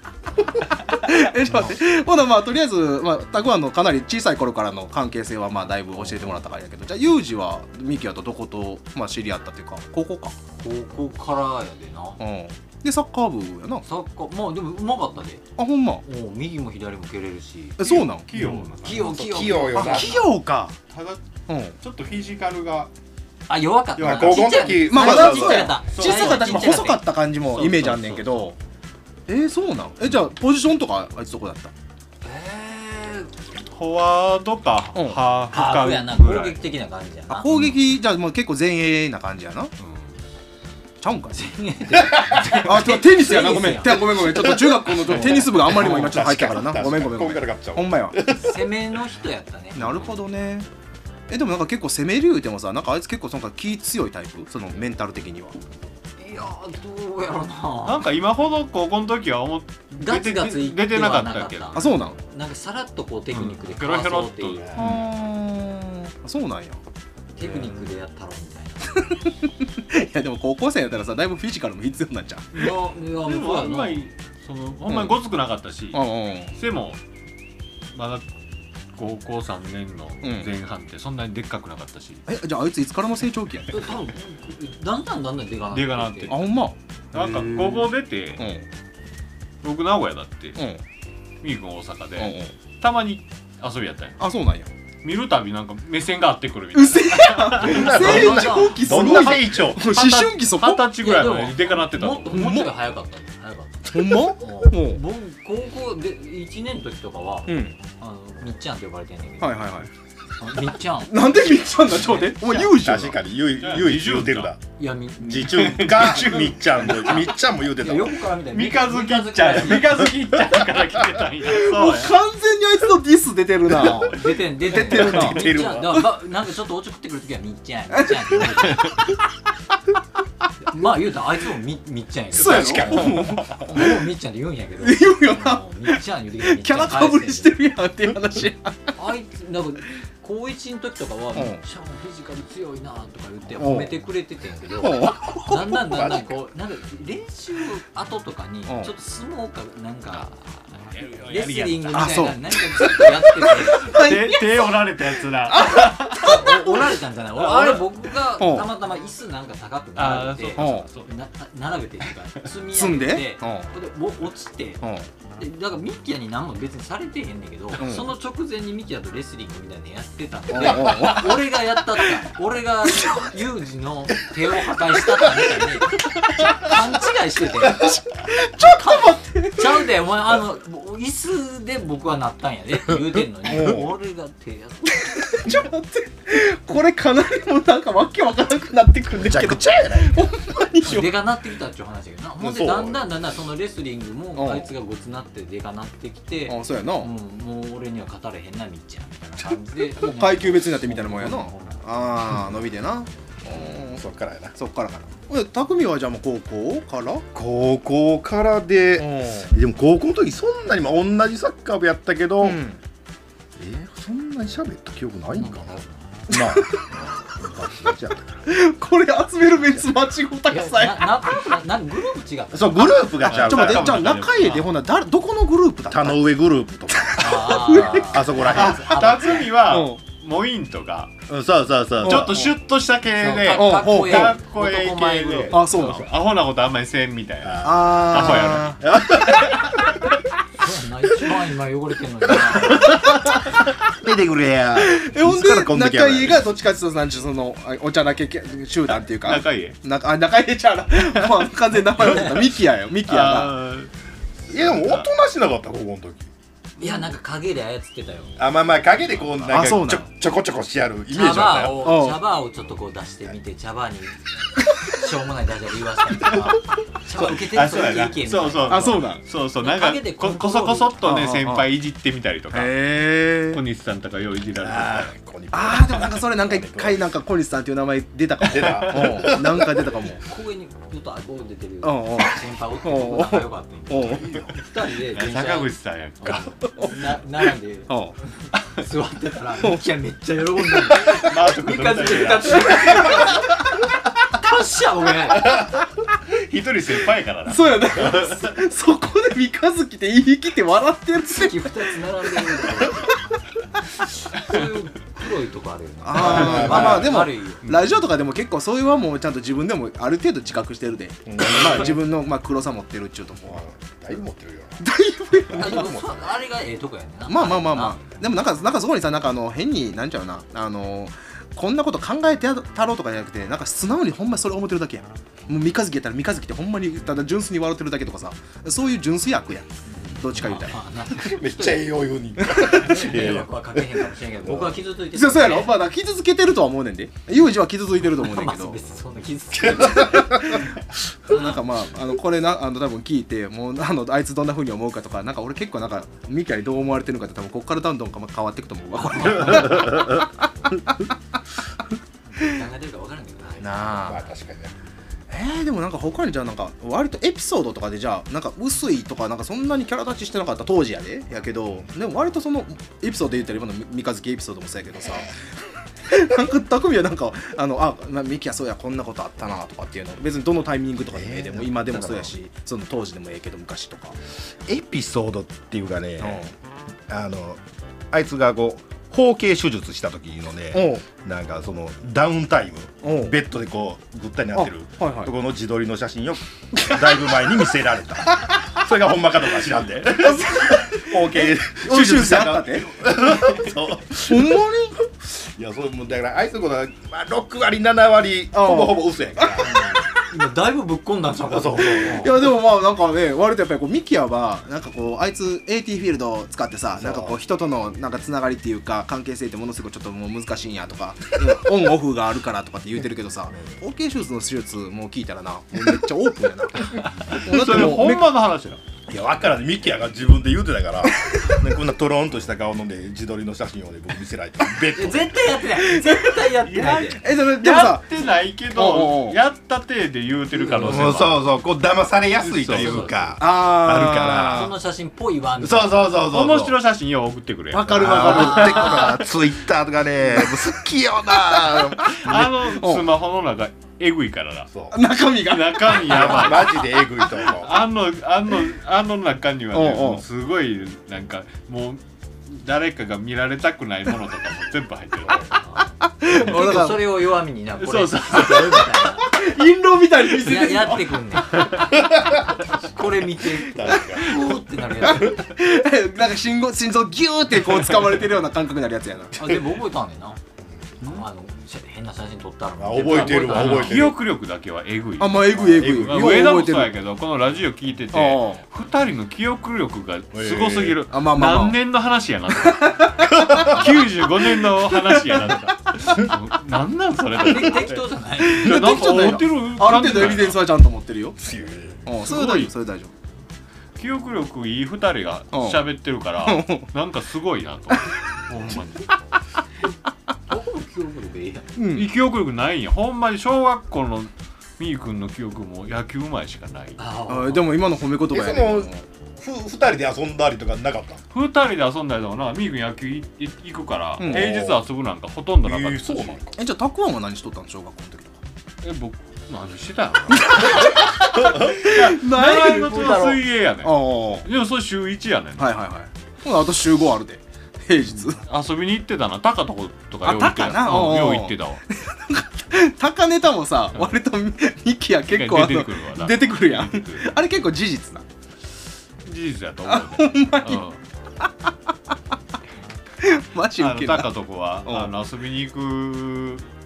えちょっと待ってほなまあとりあえず、まあ、たくあんのかなり小さい頃からの関係性はまあだいぶ教えてもらったからやけどじゃあユージはミキヤとどこと、まあ、知り合ったっていうか高校か高校からやでなうんでサッカー部やなサッカーまあでもうまかったであほんまおう右も左も蹴れるしえ そうなん器用な感じ器用器用器用よなあ器用かただうんちょっとフィジカルがあ弱かったな高ち校のっちゃい時まあま最だ初ちっちゃいや小さかそうったったしまあ細かたった感じもイメージあんねんけどえー、そうなんえじゃあポジションとかあいつどこだったえーフォワードかうんハハーフやーなフかぐ攻らい撃的な感じやあな攻撃じゃあもう結構前衛な感じやなちゃうんかい あちょっとテニスやなごめんテてごめんごめんちょっと中学校の時テニス部があんまりにも今ちょっと入ったからなごめんごめんごめんから勝っちゃほんまや 攻めの人やったねなるほどねえでもなんか結構攻める言うてもさなんかあいつ結構なんか気強いタイプそのメンタル的にはいやーどうやろうんななんか今ほど高校の時は思っガツガツいって出てなはかなっかたっけどたあそうなんなんかさらっとこうテクニックでうんヘかロわヘそロうっってというあーそうなんやテクニックでやったろみいやでも高校生やったらさだいぶフィジカルも必要なんじゃんたいないやいやでもうもあそうんやまなりそのほんまにごつくなかったしう背もまだ高校3年のん前半ってそんなにでっかくなかったしえじゃああいついつからの成長期や多分だんだんだんだんでかなでかなってあほんまなんか高校出てうんうん僕名古屋だってうんみゆくん大阪うでんたまに遊びやったんやあそうなんや見るたびなんか目線が合ってくるみたいうなせやん成長期すごどいんな成長もう思春期そこ二十歳ぐらいまででかなってたもっとともっと早かったね早かっほんまたもう僕高校で1年の時とかはうんあのみっちゃんって呼ばれてんねんけどはいはいはあのみっちゃんいなんでみっちゃんだちょっと待ってお前ユージやな確かに、ゆい、ゆい、言うてるだ。いやみじちゅんか、みっちゃんも、みっちゃんも言うていたやわ。横から見たら三日月っちゃん三日月っちゃんから来てたんやそもううや完全にあいつのディス出てる な出てん出てん出てるなみっちゃん出てるわだからばなんかちょっとおちょくってくるときはみっちゃんみっちゃんって言われてるまあ言うたらあいつもみみっちゃんやけどそうやろ確かにもうもうみっちゃんって言うんやけど言うよなもうみっちゃん言うてきたらみっちキゃャんラかぶりしてるやんっていう話やあいつなんか高一の時とかは、んめっちゃんフィジカル強いなとか言って褒めてくれててんけど、うんだんだんだんだんこうなんか練習後とかに、んちょっと相撲かなんか、レやスりリやングみあたそういな何かずっとやってて手手折られたやつだおおられたんじゃない俺あれ僕がうんたまたま椅子なんか高くあ並あかそうそべてうそうな並べてっていうか積み積上んげでてうでお落ちてんうんでだからミキヤに何も別にされてへんねんけど、んその直前にミキヤとレスリングみたいなのやってたんでおうおう俺がやったった俺がユージの手を破壊したったみたいに勘違いしててちょっと待ってちゃうでお前あの椅子で僕はなったんやでって言うてんのにお俺が手やっちょっと待ってこれかなりもうなんかわけわからなくなってくるんだめちゃけどくちゃやないか。たでかなってきたっていう話やけどなほんそでうだんだんだんだんそのレスリングうんもあいつがごつなってでかなってきて、あそうやな、うん、もう俺には語れへんなみっちゃんみたいな感じで 階級別になってみたいなもんやな、うんああ伸びてなうんそっからやなそっからからえ匠はじゃあもう高校から高校からで、 うでも高校の時そんなにまあ同じサッカー部やったけど、えんーそんなに喋った記憶ないんかな、まあじゃあこれ集めるベース間違うたいくやさいななななグループ違 った そうグループがちゃあうちょかっと待らってじゃあ中江でほな誰どこのグループだった田のの上グループとかあーあそこらへん辰巳はモインとかうんそうそうそうちょっとシュッとした系でそうかっこええかっこええ男前グルー系でプあそうなんだアホなことあんまりせんみたいなあアホやあろあそうやな一番今汚れてんのにな出てくれやえほんいつからこでんだけ中やばい井がどっちかっていうとなんちゅうそのあお茶なけ集団っていうか仲いいなあ中 井ちゃうなまあ完全に名前忘れたミキヤよミキヤがあーいやでもおとなしなかった高校の時いやなんか影で操ってたよあまあまあ陰でこうなんあかそうなのちょちょこちょこしやるイメージ茶だった葉ようをん茶葉をちょっとこう出してみて茶葉にしょうもないダジャレ言わせたりとか茶葉受けてるあ人そうやいなるけんそうそうあそうなんそうそうなんか陰でコこントこロールそこそっとああねあ先輩いじってみたりとかへ小西さんとかよういじられてあたーここにあーでもなんかそれなんか一回なんか小西さんっていう名前出たかも出たうんなんか出たかも公園にちょっと顎出てるうんうん先輩おって僕仲良かったんよおう二人で電車坂口さんやんかな並んでおう座ってたらいやめっちゃ喜んでるマート君三と二日月人二がつ達者おめ一人先輩やからなそうやな そそこで三日月って言い切って笑ってる月二つ並んでるそういう黒いとこあるよねあーまあ まあでもるよラジオとかでも結構そういうはもうちゃんと自分でもある程度自覚してるで、うんまあ自分のまあ黒さ持ってるっちゅうとこはだいぶ持ってるよなだいぶやあでもそうあれがええとこやねんなまあまあまあまあでもなんかなんかそこにさなんかあの変になんちゃうなあのこんなこと考えてやたろうとかじゃなくてなんか素直にほんまにそれ思ってるだけやんもう三日月やったら三日月ってほんまにただ純粋に笑ってるだけとかさそういう純粋悪やんどっちか言うたらまあなめっちゃ栄養用に迷惑はかけへんかもしれんけど僕は傷ついてそうそうやろまあだから傷つけてるとは思うねんでユージは傷ついてると思うねんまけあど別にそんな傷つけないなんかまああのこれなあの多分聞いてもうあのあいつどんな風に思うかとかなんか俺結構なんかミキアにどう思われてるのかって多分こっからどんどんか変わっていくと思うわこれ考えてるか分からんけどななまあ確かにねえー、でもなんか他にじゃあなんか割とエピソードとかでじゃあなんか薄いとかなんかそんなにキャラ立ちしてなかった当時やでやけどでも割とそのエピソードで言ったら今の三日月エピソードもそうやけど さなんか匠はなんかあのあなミキはそうやこんなことあったなとかっていうの別にどのタイミングとかでもええでえもー今でもそうやしその当時でもええけど昔とか、エピソードっていうかね、うあのあいつがこう包茎手術した時のね、んなんかそのダウンタイおムうベッドでこうぐったりなってるあはいはいところの自撮りの写真をだいぶ前に見せら れたそれがほんまかどうか知らんで包茎手術したかっ手てそうほんまにいやそれもうだからあいつのことは、まあ、6割7割ああほぼほぼ嘘やんか今だいぶぶっ込んだんちゃうらかそういやでもまあなんかね割とやっぱりこうミキヤはなんかこうあいつ AT フィールドを使ってさなんかこう人とのなんかつながりっていうか関係性ってものすごいちょっともう難しいんやとかオンオフがあるからとかって言うてるけどさ OK 手術の手術もう聞いたらなもうめっちゃオープンやなもうそれだってもうほんまの話だいや分からんミキヤが自分で言うてたから ねこんなトローンとした顔のね自撮りの写真をね僕見せら れてベッドえで絶対やってない絶対やってないでえそれでもやさってないけおうおうおどうやった体で言うてる可能性ももうあそうそうこう騙されやすいというかあーあるからその写真っぽいわみたいそうそうそうそうる面白い写真よう送ってくれわかるわかあー持ってくからツイッターとかねもう好きよ なあのスマホの中えぐいからなそうる中身 が中身やばいマジでえぐいと思うあのあのあの中にはねおうおうもうすごいなんかもう誰かが見られたくないものとかも全部入ってるな結構それを弱みになこれそうそう印籠みたいに見せてやるやってくんねんこれ見てう確かにーってなるやつなんか心臓心臓ギューってこう掴まれてるような感覚になるやつやなあでも覚えたんねんなあのし変な写真撮ったらあ覚えてるわ覚えてる記憶力だけはえぐいあまあえぐいえぐいえぐいまあよう上田も覚えてそうるやけどこのラジオ聞いてておうおう2人の記憶力がすごすぎる、えーあまあまあまあ何年の話やなとか 95年の話やなとか何なんそれとかで適当じゃないいやなんか合うてるある程度エビデンスはちゃんと持ってるよ強いねうんそすれごいは大丈夫それは大丈夫記憶力いい2人が 喋ってるからなんかすごいなと思ってほんまに僕も記記憶力ええやん記憶力ないんやほんまに小学校のみーくんの記憶も野球前しかないああでも今の褒め言葉やねえそのふ二人で遊んだりとかなかった二人で遊んだりとかなみーくん野球いい行くから、うん平日遊ぶなんかほとんどなかったし、えーそうなんかえじゃあたくあんは何しとったの小学校の時とかえ僕何してたんやろ習い事は水泳やねああはんでもそれ週1やねん、いはいはいほなあと週5あるで平日遊びに行ってたなタカとことかよう行ってあタカなたうんおうおようう行ってたわ高ネタもさうん割とミミキや結構あ出てくるわのな出てくるやん出てくるあれ結構事実な事実やと思うでうんマジあウのケるタなカとこはうんあの遊びに行くうん